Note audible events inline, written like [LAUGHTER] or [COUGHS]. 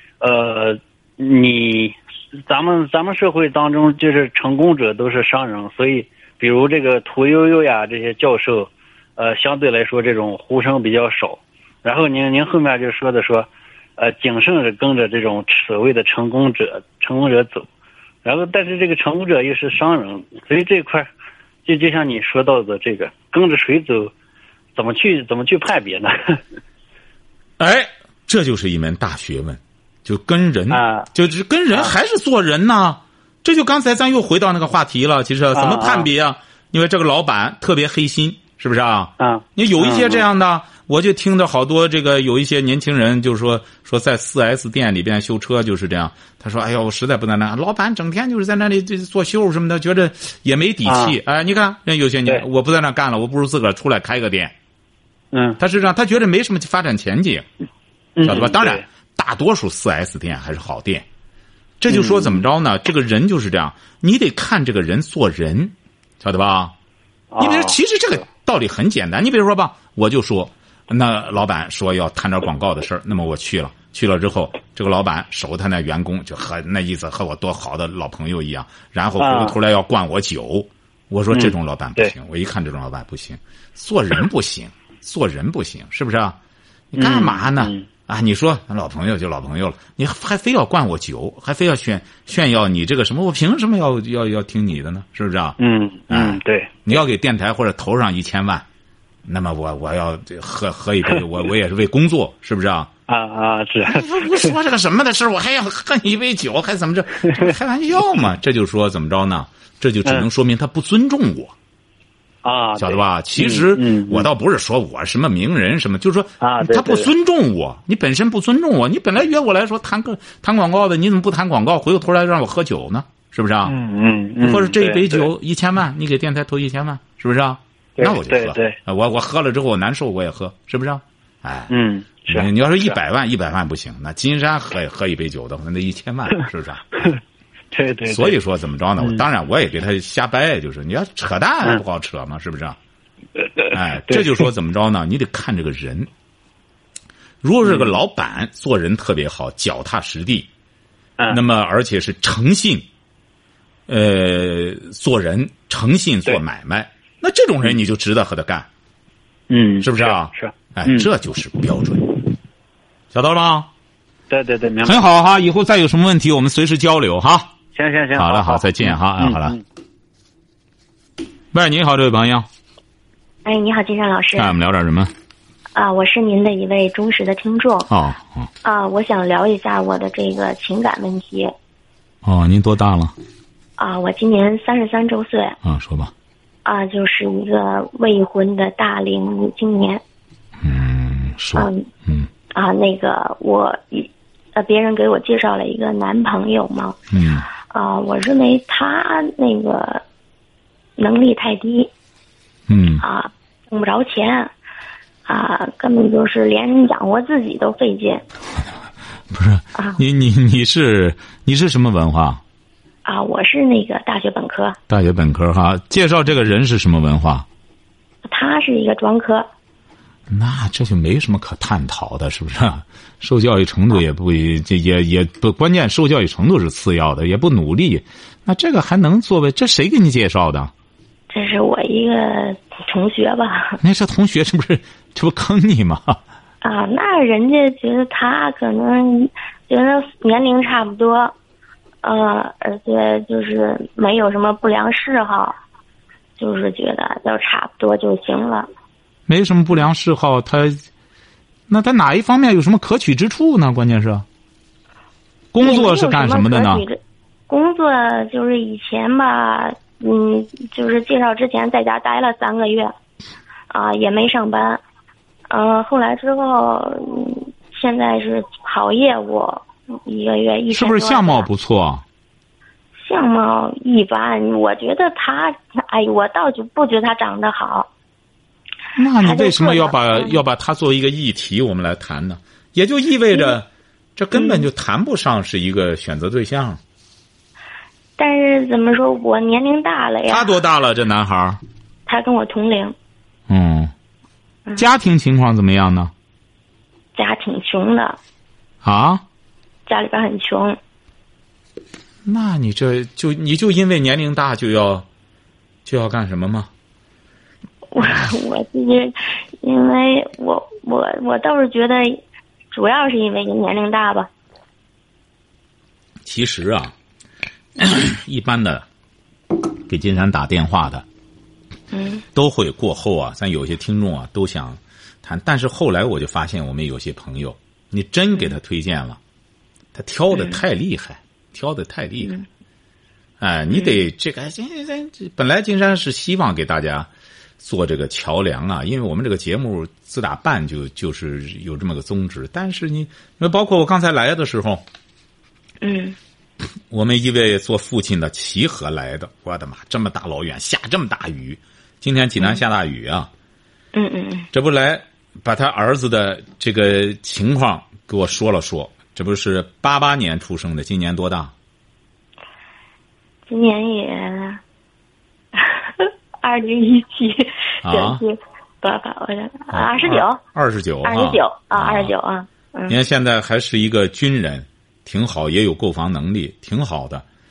呃，你咱们咱们社会当中就是成功者都是商人，所以比如这个屠呦呦呀这些教授，呃，相对来说这种呼声比较少。然后您您后面就说的说，呃，谨慎的跟着这种所谓的成功者成功者走。然后，但是这个成功者又是商人，所以这块儿，就就像你说到的这个，跟着谁走，怎么去怎么去判别呢？ [LAUGHS] 哎，这就是一门大学问，就跟人，啊就是跟人啊还是做人呐。这就刚才咱又回到那个话题了，其啊实怎么判别啊？因为这个老板特别黑心，是不是啊？啊，你有一些这样的，我就听着好多这个有一些年轻人就是说说在四 S 店里边修车就是这样，他说：“哎呦，我实在不能那，老板整天就是在那里这做秀什么的，觉得也没底气。哎，你看人有些啊对年我不在那干了，我不如自个儿出来开个店。嗯，他是这样，他觉得没什么发展前景，嗯晓得吧？当然对，大多数四 S 店还是好店。这嗯就说怎么着呢？这个人就是这样，你得看这个人做人，晓得吧？你比如啊说，其实这个道理很简单。你比如说吧，我就说，那老板说要谈点广告的事儿，那么我去了，去了之后，这个老板守他那员工，就和那意思和我多好的老朋友一样，然后回啊过头来要灌我酒。我说这种嗯老板不行，我一看这种老板不行，做人不行，做人不行，是不是啊？你干嘛呢？嗯啊，你说老朋友就老朋友了，你还非要灌我酒，还非要炫炫耀你这个什么？我凭什么要要要听你的呢？是不是啊？嗯哎嗯，对，你要给电台或者投上一千万，那么我我要这喝喝一 [LAUGHS] 杯，我我也是为工作，是不是啊？啊啊是，不说这个什么的事儿，我还要喝你一杯酒，还 [LAUGHS] 怎么着？开玩笑嘛，这就说怎么着呢？这就只能说明他不尊重我，啊，晓得对？吧？其实嗯嗯我倒不是说我什么名人什么，就是说啊对他不对对尊重我，你本身不尊重我，你本来约我来说谈个谈广告的，你怎么不谈广告，回过头来让我喝酒呢？是不是啊？嗯嗯嗯，或者这一杯对对酒一千万，你给电台投一千万，是不是啊？对那我就对喝，对呃我我喝了之后我难受我也喝，是不是啊？哎，嗯是你你要是一是百万一百万不行，那金山喝喝一杯酒的话，那一千 [LAUGHS] 万是不是啊？对对，对所以说怎么着呢？我嗯当然我也给他瞎掰，就是你要扯淡还嗯不好扯嘛，是不是 [LAUGHS] 啊？对哎，对这就说怎么着呢？你得看这个人。如果是个老板，做人特别好，脚踏实地，嗯那么而且是诚信，呃，做人诚信做对买卖，那这种人你就值得和他干，嗯是不是啊？是，哎，嗯这就是标准，晓得了吗？对对对，明白。很好哈，以后再有什么问题我们随时交流哈。行行行，好了，嗯好好，再见哈，啊，嗯好了嗯。喂，你好，这位朋友，哎，你好，金山老师。啊看我们聊点什么？啊，我是您的一位忠实的听众哦哦啊，我想聊一下我的这个情感问题哦，您多大了？啊，我今年三十三周岁啊，说吧。啊，就是一个未婚的大龄女青年，嗯，说嗯嗯啊，那个我一呃，别人给我介绍了一个男朋友嘛，嗯啊，我认为他那个能力太低嗯啊，挣不着钱啊，根本就是连养活自己都费劲不是啊你你你是你是什么文化？啊。我是那个大学本科，大学本科哈。介绍这个人是什么文化？他是一个专科那这就没什么可探讨的，是不是？啊受教育程度也不这也也不关键，受教育程度是次要的，也不努力，那这个还能作为这谁给你介绍的？这是我一个同学吧， [LAUGHS] 那这同学是不是这不坑你吗？啊，那人家觉得他可能觉得年龄差不多，呃，而且就是没有什么不良嗜好，就是觉得就差不多就行了。没什么不良嗜好，他那他哪一方面有什么可取之处呢？关键是工作是干什么的呢可？取之？工作就是以前吧，嗯，就是介绍之前在家待了三个月，啊、也没上班，呃，后来之后，嗯，现在是跑业务，一个月一是千不多是相貌吧不错？啊相貌一般，我觉得他，哎，我倒就不觉得他长得好。那你为什么要还把在做呢要把它作为一个议题我们来谈呢？也就意味着，这根本就谈不上是一个选择对象。但是怎么说，我年龄大了呀。他多？大了？这男孩儿，他跟我同龄，嗯，家庭情况怎么样呢？家挺穷的，啊，家里边很穷。那你这就你就因为年龄大就要就要干什么吗？ [LAUGHS] 我我自己，因为我我我倒是觉得，主要是因为年龄大吧。其实啊， [COUGHS] 一般的给金山打电话的，嗯都会过后啊，咱有些听众啊都想谈，但是后来我就发现，我们有些朋友，你真给他推荐了，他挑的太厉害，挑的太厉害，哎，你得这个，哎这这这这本来金山是希望给大家做这个桥梁啊，因为我们这个节目啊自打办就就是有这么个宗旨，但是你，那包括我刚才来的时候，嗯我们一位做父亲的齐河来的，我的妈，这么大老远下这么大雨，今天济南下大雨啊。嗯嗯嗯这不来把他儿子的这个情况给我说了说。这不是八八年出生的，今年多大？今年也 [LAUGHS] 二零一七，啊对对，八八，我想啊二十九，二十九，二十九啊，二十九。啊，嗯你看现在还是一个军人，挺好，也有购房能力，挺好的。